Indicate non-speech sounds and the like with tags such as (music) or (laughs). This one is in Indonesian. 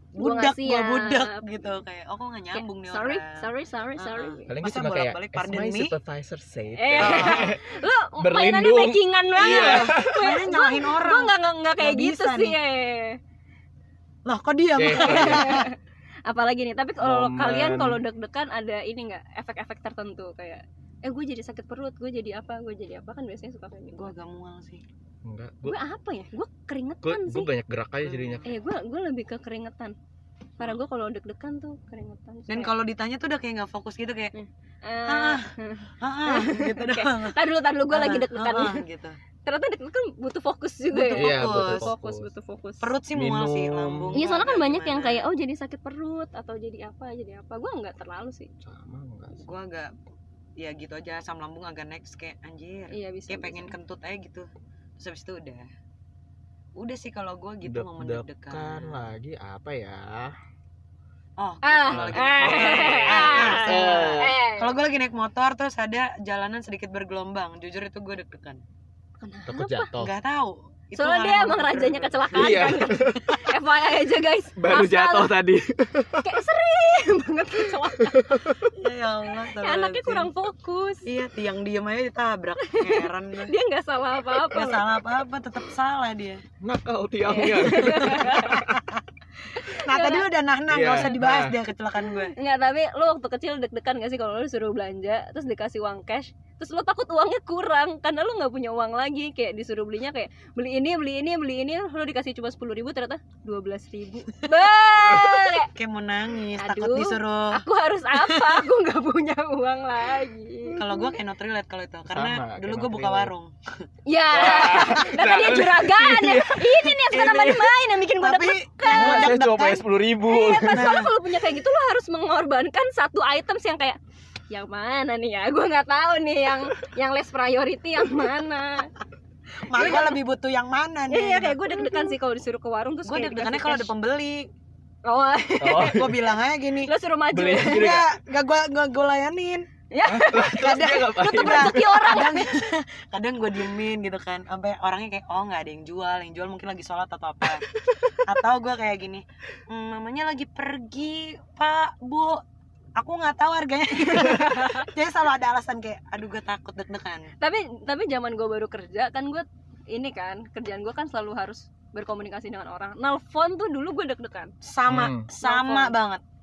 Gua budak nggak gua siap. budak gitu kayak oh kok nggak Kayak, nyambung nih sorry orang. sorry sorry sorry paling gue Masa cuma kayak bolak-balik, as pardon my me?" supervisor Ya. said eh (laughs) lo mainannya Berlindung. makingan banget Iya. Mainnya nyalahin gue orang. nggak nggak nggak kayak Nggak gitu bisa sih nih. eh. Lah kok diam? Oke, oke. (laughs) apalagi nih tapi kalau Momen. kalian kalau deg-degan ada ini nggak efek-efek tertentu kayak eh gue jadi sakit perut gue jadi apa gue jadi apa kan biasanya suka kayak gitu Gue agak mual sih. enggak gue gue apa ya gue gue keringetan gue sih Iya, banyak gerak aja Iya, jadinya eh gue gue lebih ke keringetan Karena gue kalau deg-degan tuh keringetan. dan kalau ditanya tuh udah kayak nggak fokus gitu kayak eh ah ah ah," (laughs) gitu Oke. doang tar dulu tar dulu gue Ah, lagi ah, ah, deg-degan. gitu (laughs) Ternyata deg-degan kan butuh fokus juga Butuh ya. Iya, butuh fokus. Fokus butuh fokus. perut sih mual sih Minum. lambung Iya soalnya kan Agak banyak yang kayak gimana. oh jadi sakit perut atau jadi apa jadi apa. Gue nggak terlalu sih. sama enggak sih gua agak ya gitu aja asam lambung agak next kayak anjir Iya bisa. kayak pengen bisa. kentut aja gitu terus habis itu udah udah sih kalau gua gitu Kan. mau Deg-degan mendekan Kan lagi apa ya oh Ah, kalau lagi ah, naik motor. ah, Ah, ah. Eh, (laughs) kalau gua lagi naik motor terus ada jalanan sedikit bergelombang jujur itu gua deg-degan takut jatuh nggak tahu Itu soalnya dia hal- emang rajanya (laughs) kecelakaan kan. Iya. kan. FYI aja guys. baru Asal jatuh tadi Kayak sering (laughs) banget kecelakaan. ya Ya, Allah anaknya astagfirullahaladzim. kurang fokus. iya tiang diem aja ditabrak heran (laughs) gue Dia nggak salah apa-apa. Gak salah apa-apa, tetap salah dia. nakal Eh. tiangnya Nah Ya. tadi lu udah nah-nah, Iya, gak usah dibahas nah. dia kecelakaan gue Enggak, tapi lu waktu kecil deg-degan gak sih kalau lu disuruh belanja terus dikasih uang cash, terus lu takut uangnya kurang karena lu nggak punya uang lagi, kayak disuruh belinya kayak beli ini, beli ini, beli ini, lu dikasih cuma sepuluh ribu ternyata dua belas (laughs) ribu. Bah, Kayak mau nangis, takut Aduh. Ah. disuruh aku harus apa? Aku nggak punya uang lagi. kalau gue kayak not relate kalau itu karena Sama, dulu kayak gue not buka relate. warung Ya, (laughs) ternyata Nah, dia lu- juragan ya. Ini nih yang suka nambahin main yang bikin gue tapi deg Gua saya cuma Iya, deg-degan (laughs) pengen sepuluh ribu Iya, tapi soalnya kalau punya kayak gitu lo harus mengorbankan satu items yang kayak yang mana nih ya? Gue nggak tahu nih yang yang less priority yang mana. malah gue lebih butuh yang mana nih Iya, kayak gue deg-degan sih kalau disuruh ke warung terus gue kayak deg-degannya dikasih kalau ada cash. pembeli Oh, (laughs) oh gue bilang aja gini lo suruh maju. beli gini nggak? Enggak, enggak gue gak gue layanin terus dia ngapain Tutup rezeki orang. Iya. kadang (laughs) kadang gue diemin gitu kan sampai orangnya kayak oh nggak ada yang jual yang jual mungkin lagi sholat atau (laughs) apa atau gue kayak gini "Hmm, mamanya lagi pergi pak bu aku nggak tahu harganya (laughs) jadi selalu ada alasan kayak aduh gue takut deg-degan Tapi tapi zaman gue baru kerja kan gue ini kan kerjaan gue kan selalu harus berkomunikasi dengan orang. Nelfon tuh dulu gue deg-degan. sama Hmm. sama banget